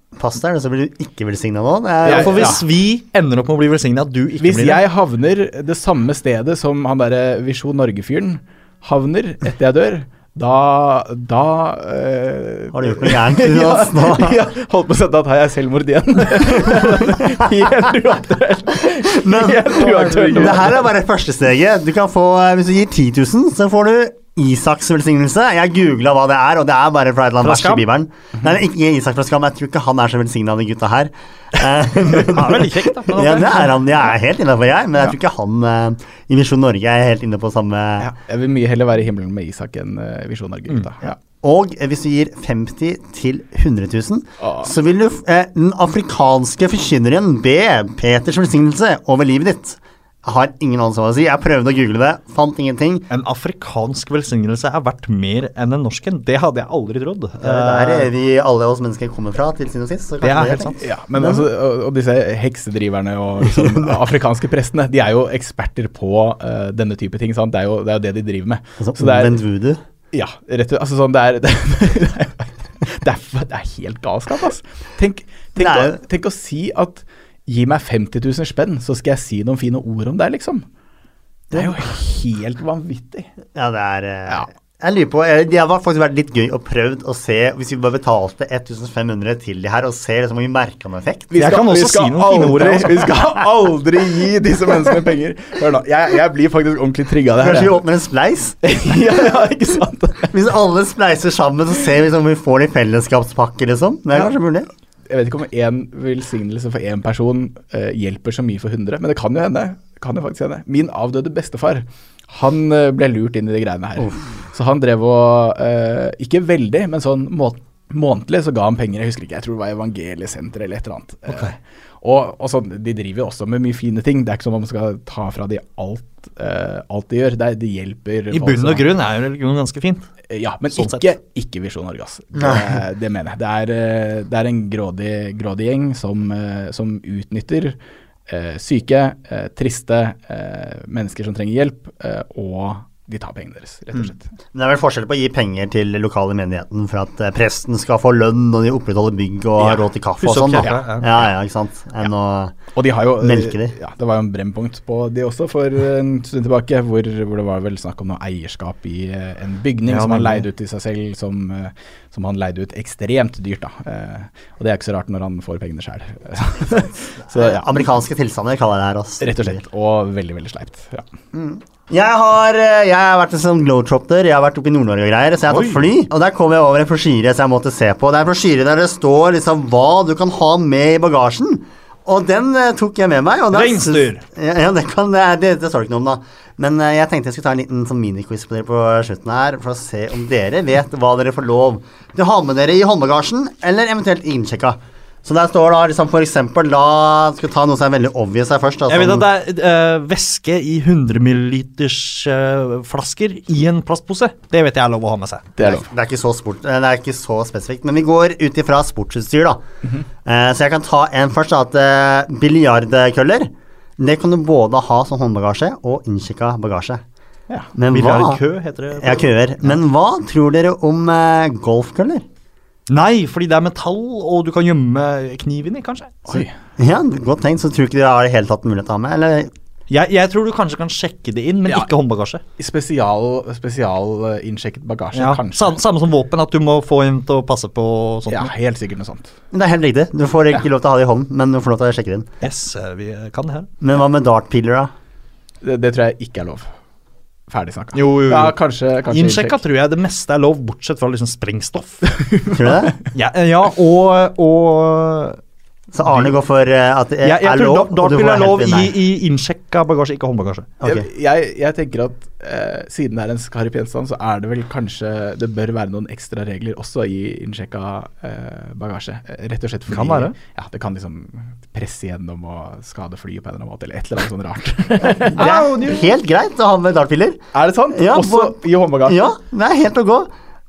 Pass deg, så blir du ikke velsigna nå. Det er, Ja, Jeg- for hvis vi ender opp med å bli velsigna, at du ikke Hvis blir det jeg havner det samme stedet som han derre Visjon Norge-fyren havner etter jeg dør, da, da eh, Har du gjort noe gærent? til ja, oss nå? ja, holdt på å si at da tar jeg selvmord igjen. Helt uaktuelt. Men Helt uaktuelt. det her er bare første steget. Du kan få, eh, hvis du gir 10 000, så får du Isaks velsignelse. Jeg googla hva det er, og det er bare fra et eller annet vers i Skam? Bibelen. Nei, ikke Isak fra Skam. Jeg tror ikke han er så velsigna, de gutta her. Eh, men- Han er veldig kjekk, da. men ja, ok. det er han. Jeg er helt innafor, jeg. Men jeg tror ikke han eh, i Visjon Norge er helt inne på samme Ja, jeg vil mye heller være i himmelen med Isak enn eh, Visjon Mm. Norge. gutta. Ja. Og eh, hvis du gir 50 til 100 000, Ah. så vil du, f- eh, den afrikanske forkynneren be Peters velsignelse over livet ditt. Jeg har ingen anelse hva å si. Jeg prøvde å google det, fant ingenting. En afrikansk velsignelse er verdt mer enn en norsk en. Det hadde jeg aldri trodd. Det er eh, der vi alle oss mennesker kommer fra, til sin og sist. Så Det kanskje er helt tenkt. sant. Ja, men altså, og, og disse heksedriverne og liksom, afrikanske prestene, de er jo eksperter på eh, denne type ting. Sant? Det, er jo, det er jo det de driver med. Altså, Så det er- omvendt voodoo. Ja, rett og altså sånn, det er, det, er, det, er, det er helt galskap, altså. Tenk, tenk, Nei. å, tenk å si at gi meg 50 000 spenn, så skal jeg si noen fine ord om deg, liksom. Det er jo helt vanvittig. Ja, det er eh, Ja. Jeg lurer på, eh, Det hadde faktisk vært litt gøy å prøvd å se, hvis vi bare betalte 1500 til de her, og se liksom, om vi merka noen effekt. Vi Jeg kan også vi skal si noen fine ord, aldri- altså. Vi skal aldri gi disse menneskene penger. Hør nå, jeg, jeg blir faktisk ordentlig trigga av det Kanskje vi her. åpner en spleis? ja, ja, ikke sant? Hvis alle spleiser sammen, så ser vi liksom om vi får det i fellesskapspakke, liksom. Det er Ja. kanskje mulig. Jeg vet ikke om én velsignelse for én person eh, hjelper så mye for 100, men det kan jo hende. Det kan jo faktisk hende. Min avdøde bestefar han eh, ble lurt inn i de greiene her. Så han drev og eh, Ikke veldig, men sånn må månedlig så ga han penger. Jeg husker ikke, jeg tror det var Evangeliesenteret eller et eller annet. Eh, og, og sånn, De driver jo også med mye fine ting. Det er ikke som om man skal ta fra de alt, eh, alt de gjør. Det er, de hjelper Eh, I folk bunn som- og grunn er jo religion ganske fint. Eh, ja, men Sånn ikke, ikke Visjon Norge, ass. Det, det mener jeg. Det er, eh, det er en grådig, grådig gjeng som, eh, som utnytter eh, syke, eh, triste eh, mennesker som trenger hjelp, eh, og de tar pengene deres, rett Mm. og slett. Men det er vel forskjell på å gi penger til lokale menigheten for at eh, presten skal få lønn, og de opprettholder bygg og har Ja. råd til kaffe og Pusse opp sånn. da. kirka, ja. Ja, ja, ikke sant. Enn å Og de har jo eh, Melke de. Ja, det var jo en brennpunkt på de også for en stund tilbake, hvor, hvor det var vel snakk om noe eierskap i eh, en bygning Ja, som han nemlig. leide ut til seg selv, som, eh, som han leide ut ekstremt dyrt, da. Eh, Og det er ikke så rart når han får pengene sjøl. så ja. Amerikanske tilstander kaller jeg det her. ass. Rett og slett. Og veldig, veldig sleipt. Ja. Jeg har, eh, jeg har vært en sånn glowtropter, jeg har vært oppe i Nord-Norge og greier, så jeg har tatt Oi. fly. Og der kom jeg over en brosjyre som jeg måtte se på. Det er en brosjyre der det står liksom hva du kan ha med i bagasjen. Og den eh, tok jeg med meg. og da- Reinsdyr. Ja, ja, det, kan, det, er- det, det står det ikke noe om, da. Men eh, jeg tenkte jeg skulle ta en liten sånn miniquiz på dere på slutten her, for å se om dere vet hva dere får lov til å ha med dere i håndbagasjen, eller eventuelt innsjekka. Så der står da liksom for eksempel La skal vi ta noe som er veldig obvious her først. Da, Jeg vet som- at det er eh, væske i 100 milliliters eh, flasker i en plastpose. Det vet jeg er lov å ha med seg. Det er lov. Det er ikke så, sport, eh, det er ikke så spesifikt, men vi går ut ifra sportsutstyr, da. Mhm. Eh, så jeg kan ta en først. da, At eh, Biljardkøller. Det kan du både ha som håndbagasje og innkikka bagasje. Ja. Men Vil være hva, kø, heter det. ja, køer. Men hva tror dere om eh, golfkøller? Nei, fordi det er metall, og du kan gjemme kniv inni, kanskje. Oi. Ja, Godt tenkt. Så tror du ikke dere har i det hele tatt mulighet til å ha med? Eller Jeg, jeg tror du kanskje kan sjekke det inn, men Ja. ikke håndbagasje. Spesial, spesial eh, innsjekket bagasje, Ja. kanskje. Samme, samme som våpen, at du må få en til å passe på og sånt. Ja, helt sikkert noe sånt. Men Det er helt riktig. Du får ikke lov til å ha det i hånden, men du får lov til å sjekke det inn. Yes, eh, vi eh, kan det her. Men hva med dartpiler, da? Det, det tror jeg ikke er lov. Ferdig snakka. Jo, jo, jo. Ja, kanskje, kanskje Innsjekka innsjekk. tror jeg det meste er lov, bortsett fra liksom sprengstoff. Tror du det? ja, eh, ja, og, og Så Arne går for eh, at det Jeg, jeg er tror lov, da- dartbil er lov i, nei. i innsjekka bagasje, ikke håndbagasje. Ok. Jeg, jeg, jeg tenker at eh, siden det er en skarp gjenstand, så er det vel kanskje Det bør være noen ekstra regler også i innsjekka eh, bagasje. Eh, Rett og slett fordi Kan være. Ja, det kan liksom presse gjennom og skade flyet på en eller annen måte, eller et eller annet sånn rart. Det er helt greit å ha med dartpiler. er det sant? Ja, også i håndbagasjen? Ja, det er helt å gå.